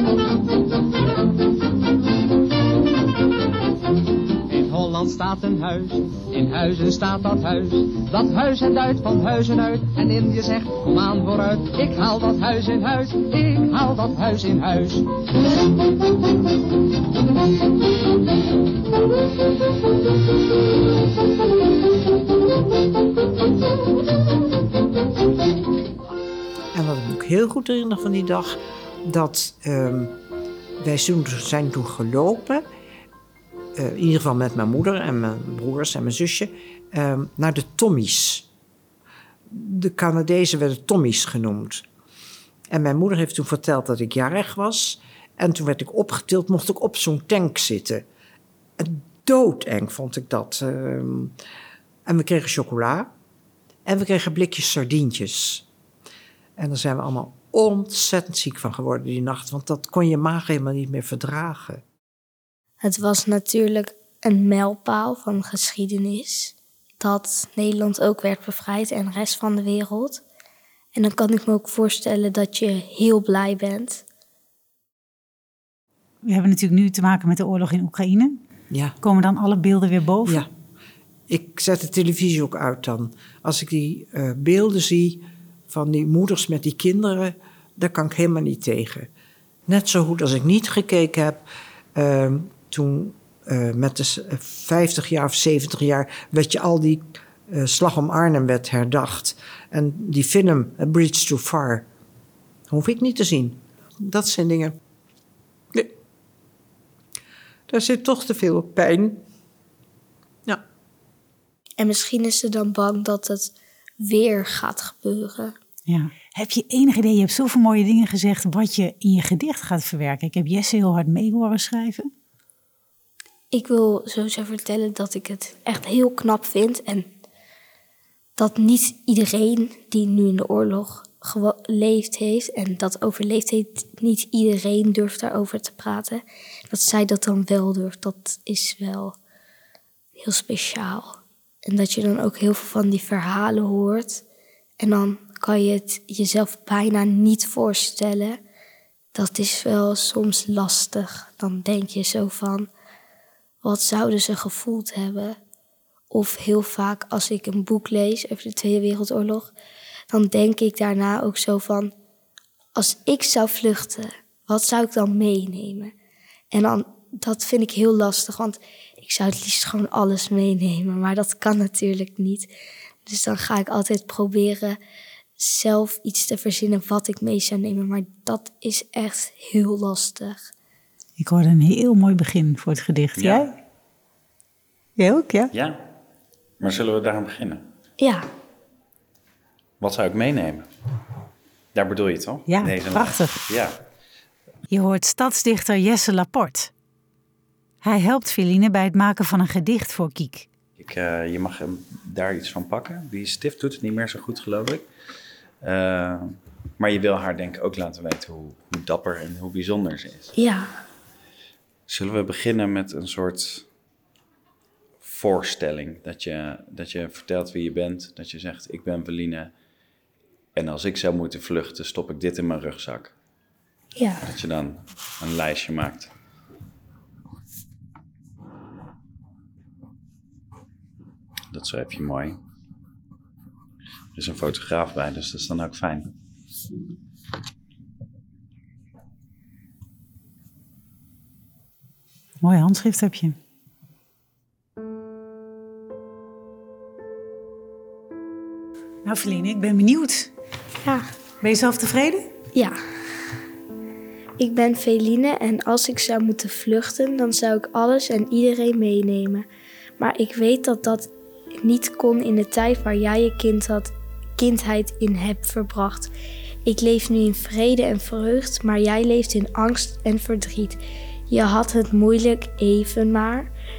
Holland staat een huis, in huizen staat dat huis. Dat huis en uit van huizen uit en in je zegt kom aan vooruit. Ik haal dat huis in huis, ik haal dat huis in huis. En wat ik ook heel goed herinner van die dag, dat um, wij zijn toen gelopen, uh, in ieder geval met mijn moeder en mijn broers en mijn zusje, um, naar de Tommies. De Canadezen werden Tommies genoemd. En mijn moeder heeft toen verteld dat ik jarig was. En toen werd ik opgetild, mocht ik op zo'n tank zitten. En doodeng vond ik dat. Um, en we kregen chocola. En we kregen blikjes sardientjes. En daar zijn we allemaal ontzettend ziek van geworden die nacht, want dat kon je maag helemaal niet meer verdragen. Het was natuurlijk een mijlpaal van geschiedenis dat Nederland ook werd bevrijd en de rest van de wereld. En dan kan ik me ook voorstellen dat je heel blij bent. We hebben natuurlijk nu te maken met de oorlog in Oekraïne. Ja. Komen dan alle beelden weer boven? Ja. Ik zet de televisie ook uit dan. Als ik die uh, beelden zie, van die moeders met die kinderen, daar kan ik helemaal niet tegen. Net zo goed als ik niet gekeken heb uh, toen uh, met de 50 jaar of 70 jaar werd je al die uh, slag om Arnhem werd herdacht. En die film A Bridge Too Far hoef ik niet te zien. Dat zijn dingen. Nee. Daar zit toch te veel pijn. Ja. En misschien is ze dan bang dat het weer gaat gebeuren. Ja. Heb je enig idee, je hebt zoveel mooie dingen gezegd, wat je in je gedicht gaat verwerken? Ik heb Jesse heel hard mee horen schrijven. Ik wil sowieso vertellen dat ik het echt heel knap vind. En dat niet iedereen die nu in de oorlog geleefd heeft en dat overleefd heeft, niet iedereen durft daarover te praten. Dat zij dat dan wel durft, dat is wel heel speciaal. En dat je dan ook heel veel van die verhalen hoort. En dan kan je het jezelf bijna niet voorstellen. Dat is wel soms lastig. Dan denk je zo van, wat zouden ze gevoeld hebben? Of heel vaak als ik een boek lees over de Tweede Wereldoorlog, dan denk ik daarna ook zo van, als ik zou vluchten, wat zou ik dan meenemen? En dan, dat vind ik heel lastig, want ik zou het liefst gewoon alles meenemen, maar dat kan natuurlijk niet. Dus dan ga ik altijd proberen zelf iets te verzinnen wat ik mee zou nemen. Maar dat is echt heel lastig. Ik hoorde een heel mooi begin voor het gedicht. Ja. Jij? Jij ook, ja? Ja. Maar zullen we daar beginnen? Ja. Wat zou ik meenemen? Daar bedoel je toch? Ja, Deze prachtig. Ja. Je hoort stadsdichter Jesse Laporte. Hij helpt Feline bij het maken van een gedicht voor Kiek. Ik, uh, je mag hem daar iets van pakken. Die stift doet het niet meer zo goed, geloof ik. Uh, maar je wil haar denk ik ook laten weten hoe, hoe, dapper en hoe bijzonder ze is. Ja. Zullen we beginnen met een soort voorstelling? Dat je, dat je vertelt wie je bent. Dat je zegt, ik ben Veline. En als ik zou moeten vluchten, stop ik dit in mijn rugzak. Ja. Dat je dan een lijstje maakt. Dat schrijf je mooi. Er is een fotograaf bij, dus dat is dan ook fijn. Mooi handschrift heb je. Nou, Feline, ik ben benieuwd. Ja. Ben je zelf tevreden? Ja. Ik ben Feline en als ik zou moeten vluchten, dan zou ik alles en iedereen meenemen. Maar ik weet dat dat niet kon in de tijd waar jij je kind had kindheid in heb verbracht. Ik leef nu in vrede en vreugd, maar jij leeft in angst en verdriet. Je had het moeilijk even maar.